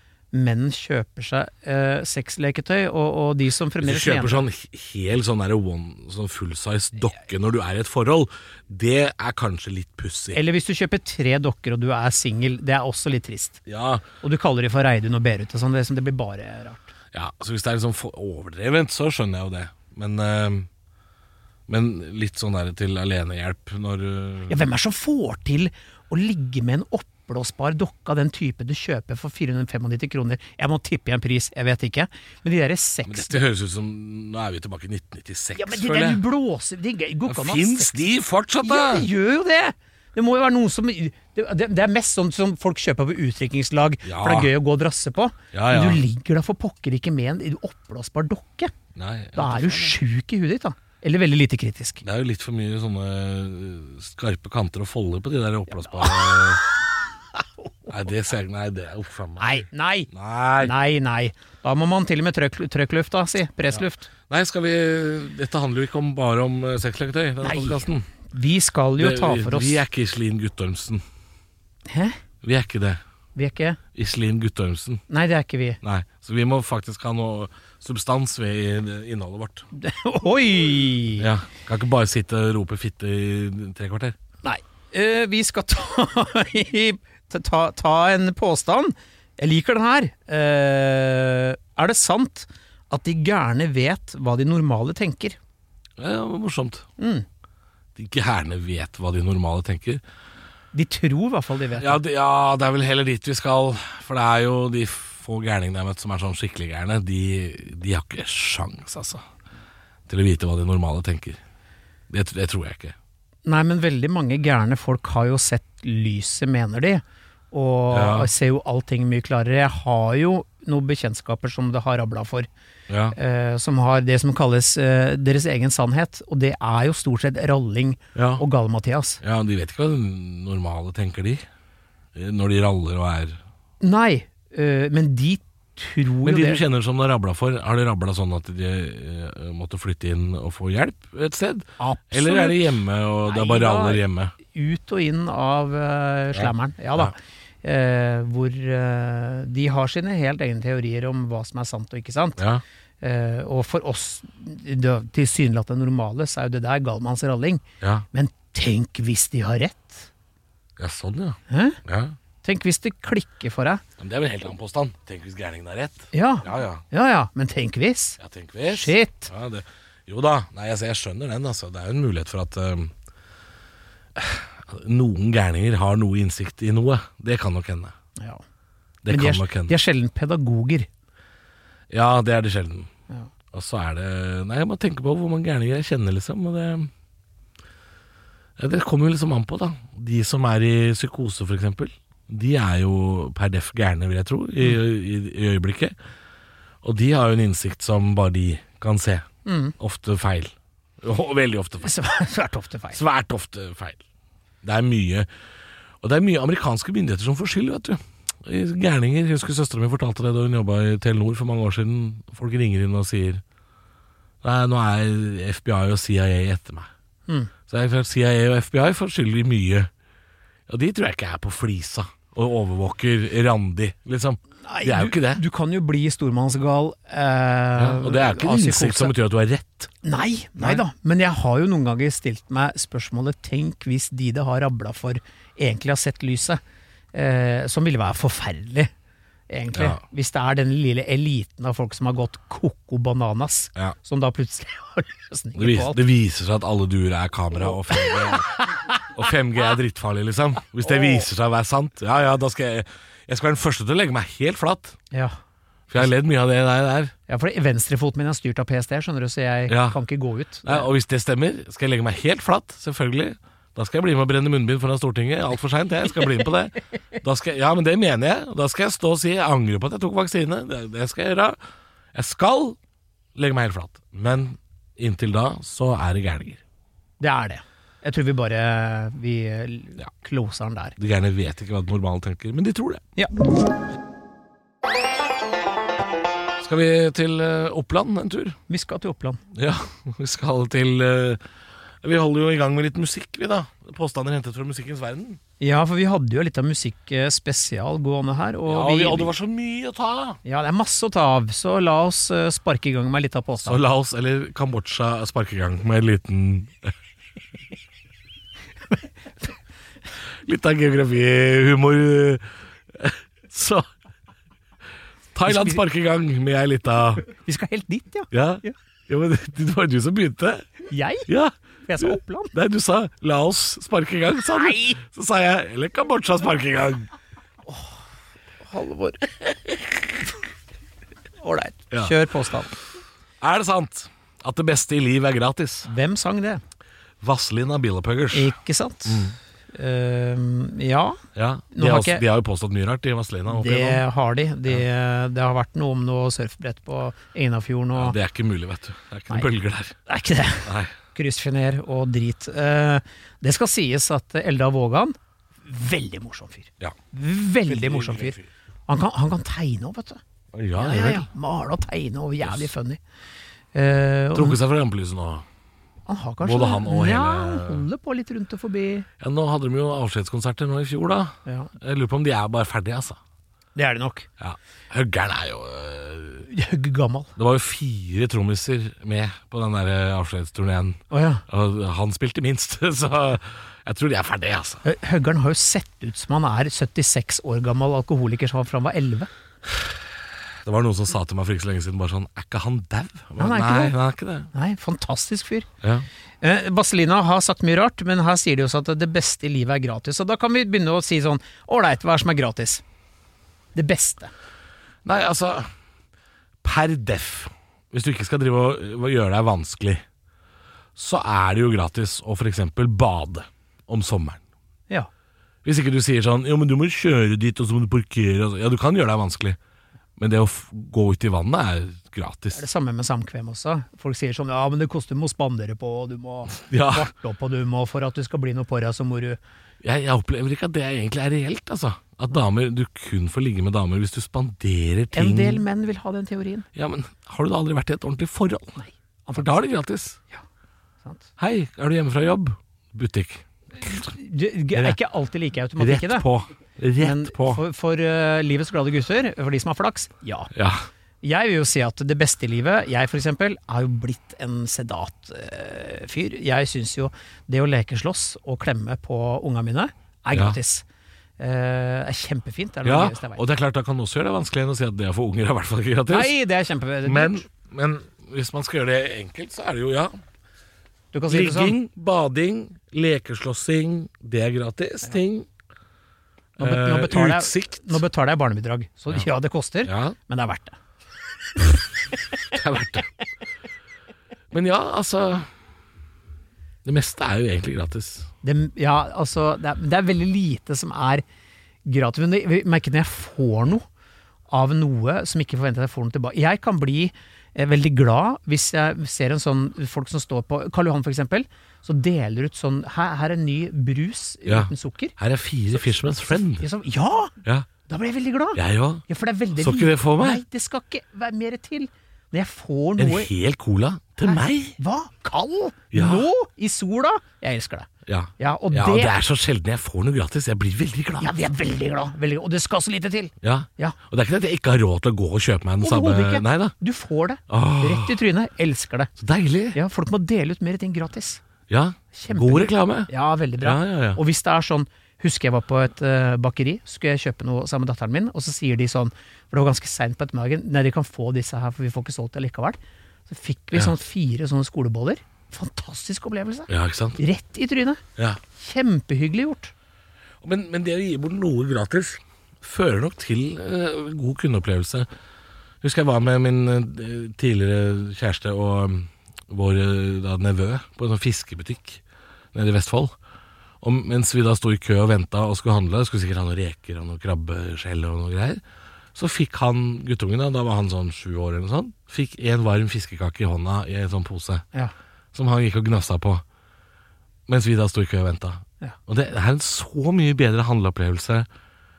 menn kjøper seg eh, sexleketøy, og, og de som Hvis fremdeles du kjøper sånn he- hel sånn der one, sånn full-size dokke når du er i et forhold, det er kanskje litt pussig. Eller hvis du kjøper tre dokker og du er singel, det er også litt trist. Ja, Og du kaller de for Reidun og Berut og sånn, det, er som- det blir bare rart. ja, så hvis det er liksom for overdrevent, så skjønner jeg jo det. Men, eh, men litt sånn der til alenehjelp når eh, Ja, hvem er det som får til å ligge med en oppblåsbar dokke av den type du kjøper for 495 kroner? Jeg må tippe i en pris, jeg vet ikke. Men de derre men seks Dette høres ut som Nå er vi tilbake i 1996, Ja, men de føler der jeg. blåser De går ikke an å ha Fins sex. de fortsatt, Ja, da? det gjør jo det! Det må jo være noe som Det, det, det er mest sånn som folk kjøper på utdrikningslag, Ja. for det er gøy å gå og drasse på. Ja, ja. Men du ligger da for pokker ikke med en oppblåsbar dokke. Nei, Da er du sjuk i huet ditt, da. Eller veldig lite kritisk. det er jo litt for mye sånne eh, skarpe kanter og folder på de der oppblåsbare Nei, det ser jeg Nei, det er uff a Nei, meg. nei, Nei. nei, nei. Da må man til og med trøkk- trøkkluft, da, si. Pressluft. Nei, skal vi Dette handler jo ikke om, bare om eh, sexleketøy. denne Nei. podcasten. Vi skal jo Det- ta for oss Vi er ikke Iselin Guttormsen. Hæ? Vi er ikke det. Vi er ikke Iselin Guttormsen. Nei, det er ikke vi. Nei. Så vi må faktisk ha noe substans ved i- innholdet vårt. Oi! Ja. Kan ikke bare sitte og rope fitte i tre kvarter. Nei. Eh, vi skal ta, i- ta- ta, ta en påstand. Jeg liker den her. Eh, er det sant at de gærne vet hva de normale tenker? Ja, det var morsomt. Mm. De gærne vet hva de normale tenker. De tror i hvert fall de vet. Ja det, ja, det er vel heller dit vi skal. For det er jo de få gærningene jeg har møtt som er sånn skikkelig gærne. De, de har ikke sjans, altså, til å vite hva de normale tenker. Det, det tror jeg ikke. Nei, men veldig mange gærne folk har jo sett lyset, mener de. Og Ja. ser jo allting mye klarere. Jeg har jo noen bekjentskaper som det har rabla for. Ja. eh, som har det som kalles eh, deres egen sannhet. Og det er jo stort sett ralling Ja. og gale-Mathias. ja, de vet ikke hva de normale tenker, de. eh, Når de raller og er Nei, øh, men de tror Men jo de du det. kjenner som det har rabla for, har de rabla sånn at de eh, måtte flytte inn og få hjelp et sted? Absolutt. Eller er de hjemme, og det er Nei, bare da- raller hjemme? Ut og inn av uh, slammeren. Ja da. Ja. Eh, hvor eh, de har sine helt egne teorier om hva som er sant og ikke sant. Ja. Eh, og for oss det- tilsynelatende normale, så er jo det der galmanns ralling. Ja, Men tenk hvis de har rett? ja sånn, ja. Hæ? ja. Tenk hvis det klikker for deg? Men det er vel en helt annen påstand. Tenk hvis gærningen har rett. Ja. Ja, ja. ja ja, men tenk hvis? Ja, tenk hvis. Shit. Ja, det, jo da, Nei, altså, jeg skjønner den. Altså. Det er jo en mulighet for at eh, noen gærninger har noe innsikt i noe. Det kan nok hende. Ja. Det men de kan er, nok hende. de er sjelden pedagoger. Ja, det er det sjelden. Ja. Og så er det Nei, jeg må tenke på hvor mange gærninger jeg kjenner, liksom. Og det, ja, det kommer jo liksom an på, da. De som er i psykose, for eksempel. de er jo per def gærne, vil jeg tro, i, i, i øyeblikket. Og de har jo en innsikt som bare de kan se. Ofte feil. Og Veldig ofte feil. Svært svært ofte feil. Svært ofte feil. Det er mye Og det er mye amerikanske myndigheter som får skyld, vet du. I Gærninger. Jeg husker søstera mi fortalte det da hun jobba i Telenor for mange år siden. Folk ringer inn og sier Nei, nå er FBI og CIA etter meg. Hmm. Så det er klart CIA og FBI får skyld i mye. Og de tror jeg ikke er på flisa og overvåker Randi, liksom. Nei, det er jo du- ikke det. Du kan jo bli stormannsgal. Eh, Ja, og det er ikke av en innsikt psykose. som betyr at du har rett. Nei, nei da. Men jeg har jo noen ganger stilt meg spørsmålet Tenk hvis de det har rabla for, egentlig har sett lyset. Eh, som ville være forferdelig, egentlig. Ja. Hvis det er den lille eliten av folk som har gått coco bananas, Ja. som da plutselig har Det, løsninger vis, på alt. det viser seg at alle duer er kamera, og 5G, er- og 5G er drittfarlig, liksom. Hvis det viser seg å være sant. Ja ja, da skal jeg Jeg skal være den første til å legge meg helt flat. Ja. For jeg har ledd mye av det der. der. ja, for venstrefoten min er styrt av PST, skjønner du, så jeg Ja. kan ikke gå ut. Nei, og hvis det stemmer, skal jeg legge meg helt flatt, selvfølgelig. Da skal jeg bli med og brenne munnbind foran Stortinget. Altfor seint, jeg skal bli med på det. Da skal, jeg- ja, men det mener jeg. Og Da skal jeg stå og si jeg angrer på at jeg tok vaksine. Det, det skal jeg gjøre. Jeg skal legge meg helt flatt. Men inntil da så er det gærninger. Det er det. Jeg tror vi bare Vi kloser den der. De gærne vet ikke hva den normale tenker, men de tror det. Ja. Skal vi til eh, Oppland en tur? Vi skal til Oppland. Ja, vi skal til eh, Vi holder jo i gang med litt musikk, vi, da. Påstander hentet fra musikkens verden. Ja, for vi hadde jo litt av musikkspesial gående her. Og Ja, vi, og det var så mye å ta av. Ja, det er masse å ta av, så la oss eh, sparke i gang med litt av Så påstand. la oss, eller Kambodsja, sparke i gang med en liten Litt av geografihumor. Så Thailand sparker i gang med ei lita Vi skal helt dit, ja. ja. ja, men det var jo du som begynte. Jeg? Ja. Jeg sa Oppland. Nei, du sa 'la oss sparke i gang', sa du. Så sa jeg 'eller Kambodsja sparke i gang'. Halvor. Ålreit. Ja. Kjør påstand. Er det sant at det beste i liv er gratis? Hvem sang det? Vazelina Billapuggers. Ikke sant? Ehm, ja, Ja, Nå de har har, ikke- også, de har jo påstått mye rart, de Vazelina. opp det igjennom. har de. Det, det har vært noe om noe surfbrett på Einafjorden og Ja, det er ikke mulig, vet du. Det er ikke noen Nei. bølger der. Det er ikke det. Nei. Kryssfiner og drit. Eh, det skal sies at Elda Vågan, veldig morsom fyr. Ja. Veldig morsom fyr. Han kan, han kan tegne òg, vet du. Ja, Ja, det ja, er ja. vel. Male og tegne og jævlig funny. Eh, og Trukket seg fra rampelyset nå. han har kanskje både han og ja, hele- han holder på litt rundt og forbi. Ja, nå hadde de jo avskjedskonserter nå i fjor, da. Ja, Jeg lurer på om de er bare ferdige, altså. Det er det nok. Ja. Høggeren er jo øh, Høgg Gammal. Det var jo fire trommiser med på den der øh, avskjedsturneen. Å ja. Og han spilte minst, så jeg tror de er ferdige, altså. Hø- Eh, Høggeren har jo sett ut som han er 76 år gammel alkoholiker som han fra han var 11. Det var noen som sa til meg for ikke så lenge siden bare sånn Er ikke han dau? Jeg bare, Han er ikke Nei, det. han er ikke det. Nei, fantastisk fyr. Ja. Eh, Vazelina har sagt mye rart, men her sier de også at det beste i livet er gratis. Og da kan vi begynne å si sånn ålreit, hva er det som er gratis? Det beste. Nei, altså Per def Hvis du ikke skal drive og og gjøre deg vanskelig Så er det jo gratis Å for eksempel bade Om sommeren Ja. Hvis ikke du sier sånn Jo, men du må kjøre dit Og så må du parkere og så. Ja, du kan gjøre deg vanskelig Men det å f- gå ut i vannet er gratis Det er det samme med samkvem også. Folk sier sånn ja, men det koster, du må spandere på, og du må Ja. varte opp, og du må for at du skal bli noe på deg, så må du jeg, jeg opplever ikke at det egentlig er reelt altså. At damer, du kun får ligge med damer Hvis du spanderer ting En del menn vil ha den teorien. Ja, men har du da aldri vært i et ordentlig forhold? Nei For da er det gratis Sant? Hei, er du hjemme fra jobb? Butikk Det er ikke alltid like automatikk i det. Rett på. Men Rett på. for, for eh, livets glade gutter, for de som har flaks, ja. Ja. Jeg vil jo si at det beste i livet, jeg for eksempel, er jo blitt en sedat eh, fyr. Jeg syns jo det å leke slåss og klemme på unga mine er Ja. gratis. Eh, er kjempefint. Det er det ja. gøyeste jeg vet. Og det er klart, da kan det også gjøre det vanskelig enn å si at det å få unger er i hvert fall ikke gratis. Nei, det er kjempe... Men, men hvis man skal gjøre det enkelt, så er det jo ja. du kan si det sånn. Ligging, bading, lekeslåssing, det er gratis. Ting. Nå, be, nå, Eh, betaler jeg, utsikt. nå betaler jeg barnebidrag, så ja, det koster, Ja, men det er verdt det. det er verdt det. Men ja, altså Det meste er jo egentlig gratis. det ja, altså, det, er, det er veldig lite som er gratis. Men det- jeg merker når jeg får noe av noe som ikke forventer at jeg får noe tilbake. Jeg kan bli eh, veldig glad hvis jeg ser en sånn folk som står på Karl Johan for eksempel, så deler ut sånn Her, her er en ny brus Ja. uten sukker. Her er fire Fishman's Friend. Jeg sa, ja! Ja, Da ble jeg veldig glad. jeg òg. Ja, for det er veldig Så ikke det for meg? Nei, det skal ikke være mer til. Når jeg får En noe hel cola til meg. Hva? Kald? Ja. Nå? I sola? Jeg elsker det. Ja. Ja, og Ja, og det- det er så sjelden jeg får noe gratis. Jeg blir veldig glad. Ja, vi er veldig glad. Veldig glad. Og det skal så lite til. Ja. Ja. Og det er ikke det at jeg ikke har råd til å gå og kjøpe meg den samme Overhodet ikke. Nei da. Du får det. Åh. Rett i trynet. Elsker det. Så deilig. Ja. Ja, folk må dele ut mer ting gratis. Kjempe- God reklame. Ja, veldig bra. Ja, ja, ja. Og hvis det er sånn Husker jeg var på et eh, bakeri, skulle jeg kjøpe noe sammen med datteren min, og så sier de sånn For det var ganske seint på ettermiddagen. Nei, de kan få disse her, for vi får ikke solgt det likevel. Så fikk vi sånn fire sånne skoleboller. Fantastisk opplevelse. Ja, ikke sant. Rett i trynet. Ja. Kjempehyggelig gjort. Men, men det å gi bort noe gratis fører nok til eh, god kundeopplevelse. Husker jeg var med min eh, tidligere kjæreste og mm, vår eh, da, nevø på en sånn fiskebutikk nede i Vestfold. Og mens vi da sto i kø og venta og skulle handle, skulle sikkert ha noen reker og noen krabbeskjell og noe greier, så fikk han guttungen, da, da var han sånn sju år eller noe sånt, fikk en varm fiskekake i hånda i en sånn pose Ja. som han gikk og gnassa på. Mens vi da sto i kø og venta. Ja. Og det er en så mye bedre handleopplevelse